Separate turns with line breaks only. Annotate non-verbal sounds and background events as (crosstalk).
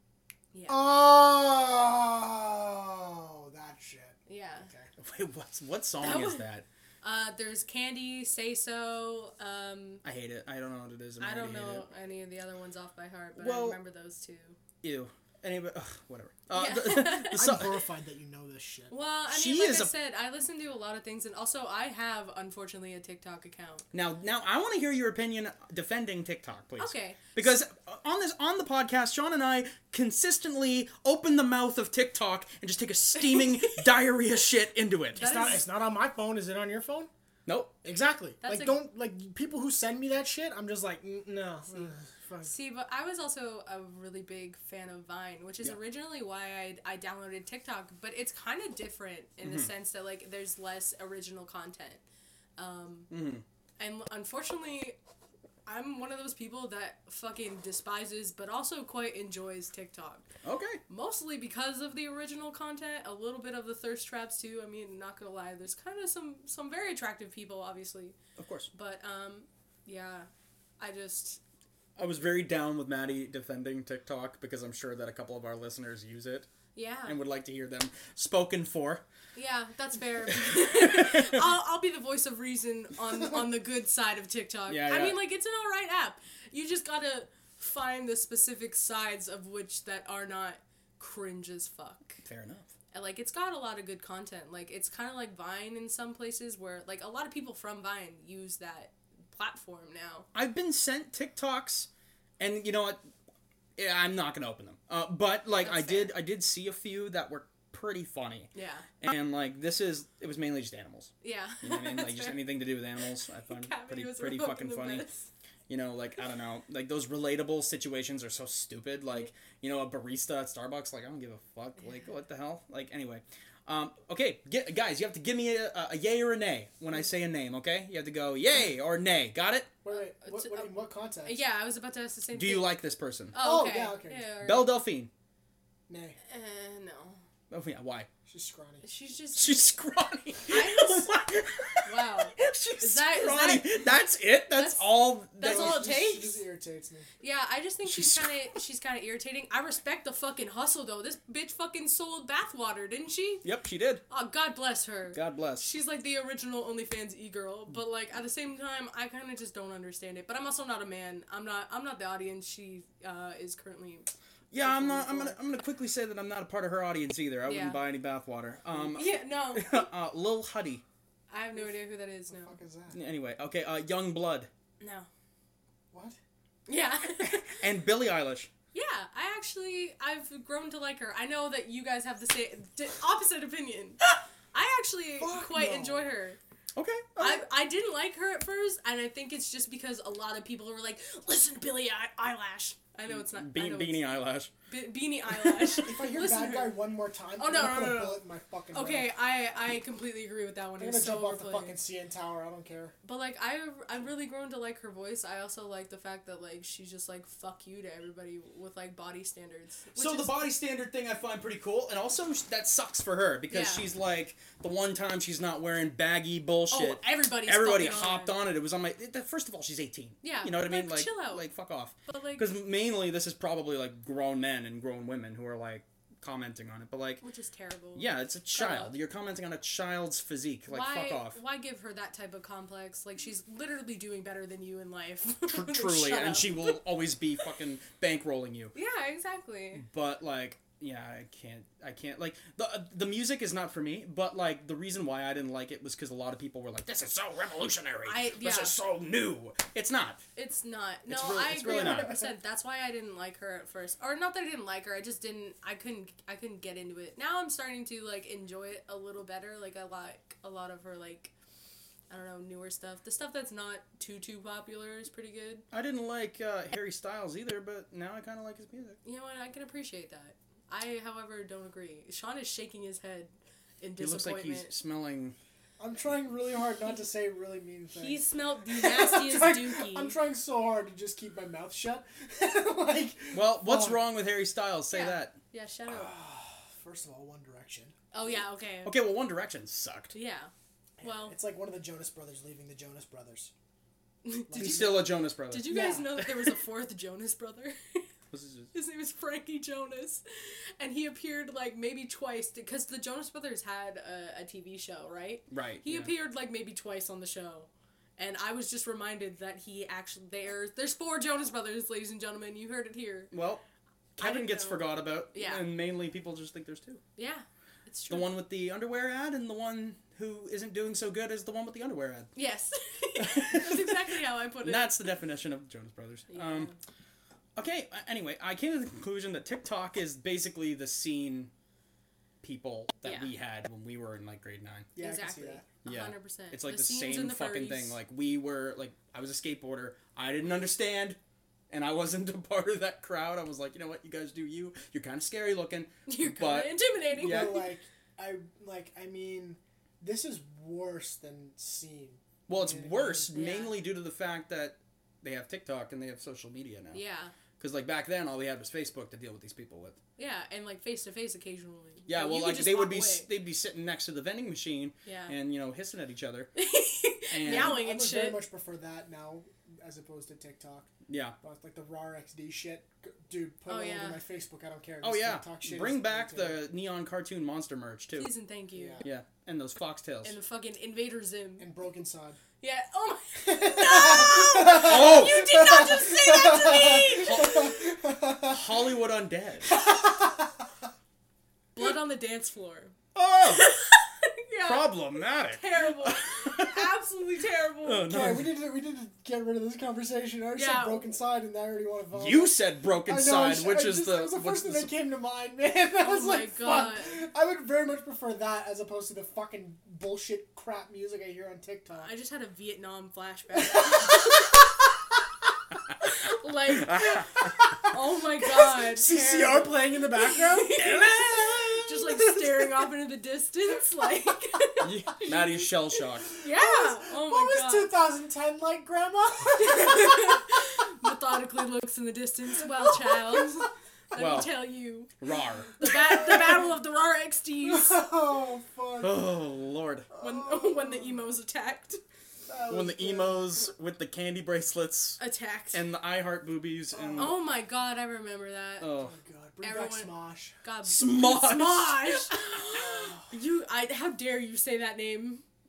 (laughs)
Oh, that shit.
Yeah.
Wait, what's, what song
That
is
was-
that?
Uh, there's Candy, Say So. Um,
I hate it. I don't know what it is. and
I don't
already hate
know any of the other ones off by heart, but I
Well-
remember those two.
it. Ew. Anyway, ugh, whatever. Uh,
(laughs) Yeah.
the, the
I'm
sub-
horrified that you know this shit.
Well, I
She
mean, like
is
I
a-
said, I listen to a lot of things, and also I have, unfortunately, a TikTok account.
Now, now I want to hear your opinion defending TikTok, please.
Okay.
Because on this on the podcast, Sean and I consistently open the mouth of TikTok and just take a steaming
(laughs)
diarrhea shit into it.
That
It's not,
is-
it's not on my phone. Is it on your phone?
nope.
Exactly.
That's
like
a-
don't like people who send me that shit. I'm just like "Mm, no. Ugh, fuck.
See, but I was also a really big fan of Vine, which is
Yeah.
originally why I, I downloaded TikTok, but it's kind of different in
Mm-hmm.
the sense that, like, there's less original content.
Mm-hmm.
Um, And unfortunately, I'm one of those people that fucking despises, but also quite enjoys TikTok.
Okay.
Mostly because of the original content, a little bit of the thirst traps, too. I mean, not gonna lie, there's kind of some, some very attractive people, obviously.
Of course.
But, um, yeah, I just.
I was very down with Maddie defending TikTok because I'm sure that a couple of our listeners use it
Yeah.
and would like to hear them
(laughs)
spoken for.
Yeah, that's
(laughs)
fair. I'll, I'll be the voice of reason on on the good side of TikTok.
Yeah,
I
yeah.
mean, like it's an all right app. You just gotta find the specific sides of which that are not cringe as fuck.
Fair enough.
And, like it's got a lot of good content. Like it's kind of like Vine in some places where like a lot of people from Vine use that platform now.
I've been sent TikToks, and you know what? Yeah, I'm not gonna open them. Uh, but like I
That's fair.
did, I did see a few that were pretty funny.
Yeah,
and like this is it was mainly just animals
yeah.
you know what i mean
(laughs)
like
That's
just
fair.
anything to do with animals i find
Cat
pretty
videos are
pretty fucking
the
funny
best.
you know like i don't know like those relatable situations are so stupid like you know a barista at starbucks like i don't give a fuck like what the hell like anyway um, okay get, guys you have to give me a, a, a yay or a nay when i say a name okay you have to go yay or nay got it
Wait, wait,
Uh,
what,
t-
what,
uh,
in what context?
Yeah, I was about to ask the same
do
thing.
you like this person
Oh,
Oh,
okay.
yeah, okay.
Yeah,
belle delphine
Nay,
Uh, no.
oh yeah why (laughs)
she's scrawny.
She's just
she's scrawny (laughs)
I'm- Wow.
she's
Is that- is
scrawny
that-
that's it that's,
That's-
all
that's
No,
all
she
it
just- She
takes?
just irritates me.
Yeah, I just think
She's
she's kind of she's kind of irritating. I respect the fucking hustle though. This bitch fucking sold bathwater, didn't she?
yep she did
Oh, God bless her.
god bless
She's like the original OnlyFans e-girl, but like at the same time, I kind of just don't understand it. But I'm also not a man. I'm not. I'm not the audience she uh, is currently
Yeah, I'm not. I'm gonna. I'm gonna quickly say that I'm not a part of her audience either. I
Yeah.
wouldn't buy any bathwater. Um, (laughs)
Yeah, (laughs) no.
uh, Lil Huddy.
I have no idea who that is now.
fuck is that?
Anyway, okay. Uh, Young Blood
No.
What?
Yeah. (laughs)
and Billie Eilish.
yeah, I actually I've grown to like her. I know that you guys have the same di- opposite opinion. I actually
Fuck
quite
no.
enjoy her.
Okay. uh,
I,
okay.
I didn't like her at first, and I think it's just because a lot of people were like, "Listen, to Billie I- Eyelash." I know it's not
Be-
I know
beanie Eyelash.
It's, be- beanie eyelash.
If I hear
Listen
bad
to
guy
her.
one more time,
Oh,
I'm
no,
gonna
no,
put
no,
a
no.
bullet in my fucking mouth.
Okay, I I completely agree with that one.
I'm
It
gonna
was
jump
so
off the fucking
overplayed.
CN tower. I don't care.
But like I I've really grown to like her voice. I also like the fact that like she's just like fuck you to everybody with like body standards. Which
so
is,
the body standard thing I find pretty cool, and also sh- that sucks for her because
Yeah.
she's like the one time she's not wearing baggy bullshit.
oh everybody's
Everybody
fucking
hopped
it.
on it. It was on my. It, first of all, she's 18.
Yeah,
You know what I mean?
like,
Like,
chill out.
Like, fuck off.
But like
Because mainly this is probably like grown men and grown women who are like commenting on it. But like,
which is terrible.
yeah, it's a child.
up.
You're commenting on a child's physique. Like,
Uh, why
fuck off.
why give her that type of complex? Like she's literally doing better than you in life. (laughs)
Tr-
Like,
truly,
shut
and
up.
she will
(laughs)
always be fucking bankrolling you.
Yeah, exactly.
But like, yeah, I can't. I can't. Like the uh, the music is not for me. But like, the reason why I didn't like it was because a lot of people were like, "This is so revolutionary.
I-
This
yeah.
is so new." It's not.
It's not. No,
really-
I
it's
agree
really not.
100. percent That's why I didn't like her at first, or not that I didn't like her. I just didn't. I couldn't. I couldn't get into it. Now I'm starting to like enjoy it a little better. Like I like a lot of her like, I don't know, newer stuff. The stuff that's not too too popular is pretty good.
I didn't like uh, Harry Styles either. But now I kind of like his music.
You know what? I can appreciate that. I, however, don't agree. Sean is shaking his head in
He looks like
disappointment.
he's smelling.
I'm trying really hard not to say really mean things. (laughs)
he smelled the
I'm,
(laughs)
nastiest
trying,
dookie.
I'm trying so hard to just keep my mouth shut. (laughs) like,
Well, what's
Fuck.
wrong with Harry Styles? Say
Yeah.
that.
yeah, shut up.
(sighs) first of all, One Direction.
Oh yeah, okay.
Okay, well, One Direction sucked.
Yeah. (laughs) Well,
It's like one of the Jonas Brothers leaving the Jonas Brothers.
did
He's
you
still a Jonas brother.
Did you guys
Yeah.
know that there was a fourth (laughs) Jonas brother?
This is just-
His name is Frankie Jonas, and he appeared like maybe twice because the Jonas Brothers had a, a TV show, right?
Right.
He
yeah.
appeared like maybe twice on the show, and I was just reminded that he actually there. There's four Jonas Brothers, ladies and gentlemen. You heard it here.
Well, Kevin
didn't
gets
know.
forgot about.
Yeah.
And mainly people just think there's two.
Yeah, it's true.
The one with the underwear ad and the one who isn't doing so good is the one with the underwear ad. (laughs)
Yes, (laughs) that's exactly how I put it. (laughs)
And that's the definition of Jonas Brothers. Um, okay, a- anyway, I came to the conclusion that TikTok is basically the scene people that
Yeah.
we had when we were in like grade nine.
Yeah,
exactly.
I can see that.
A
Yeah.
hundred percent.
It's like the,
scenes
same
in the
fucking
furries.
thing. Like we were like I was a skateboarder. I didn't understand and I wasn't (laughs) a part of that crowd. I was like, you know what, you guys do you. You're kinda scary looking.
(laughs) you're kind
but-
of intimidating.
Yeah.
But like, I like. I mean, this is worse than scene.
Well it's
Yeah.
worse
Yeah.
mainly due to the fact that they have TikTok and they have social media now.
yeah,
Because like back then all we had was Facebook to deal with these people with.
yeah, and like face to face occasionally.
Yeah,
You
well
could
like
just
they would
walk
be s
away.
they'd be sitting next to the vending machine
Yeah. (laughs)
and you know, hissing at each other. And-
meowing
I
and
would
shit.
very much prefer that now as opposed to TikTok.
Yeah. Oh,
But, like the raw XD shit, g- dude. Put
Oh,
it all
yeah.
over my Facebook. I don't care.
Oh
This
yeah.
TikTok shit
Bring
is
back
irritating.
the neon cartoon monster merch too.
Please and thank you.
Yeah.
Yeah. And those foxtails. (laughs)
And the fucking Invader Zim.
and broken
(laughs)
sod.
Yeah. Oh
(laughs)
my.
oh
(laughs) You did not just say that to me. (laughs)
Hollywood Undead.
Blood on the dance floor.
Oh,
Yeah.
problematic.
(laughs) terrible. Absolutely terrible.
Oh, no.
Yeah, we need to we need to get rid of this conversation. I already
Yeah.
said broken side, and I already want to vote.
You said broken
I know, I
side,
sh- I
which is
just-
the
that was the
which
first thing
is
that came to mind, (laughs) man. I was
Oh my
like,
God.
fuck. I would very much prefer that as opposed to the fucking bullshit crap music I hear on TikTok.
I just had a Vietnam
(laughs)
flashback. (laughs)
(laughs)
like, oh my god.
CCR
terrible.
playing in the (laughs) background.
Just like staring off into the distance. (laughs) Like,
the Maddie's shell shocked.
yeah. oh my
Ah, What was
god.
2010 like,
(laughs)
Grandma? (laughs)
Methodically looks in the distance. Well, child. Let
Well.
me tell you.
Rar.
The, ba- the Battle of the Rar XDs.
oh fuck!
Oh lord.
when (laughs) when the emos attacked
That was
When the
good. Oh
emos with the candy bracelets
attacked.
and the I heart boobies and oh,
oh my god, I remember that.
Oh god! Bring back
Everyone-
Smosh. (laughs)
God,
Smosh.
Smosh.
(laughs)
you, I. How dare you say that name?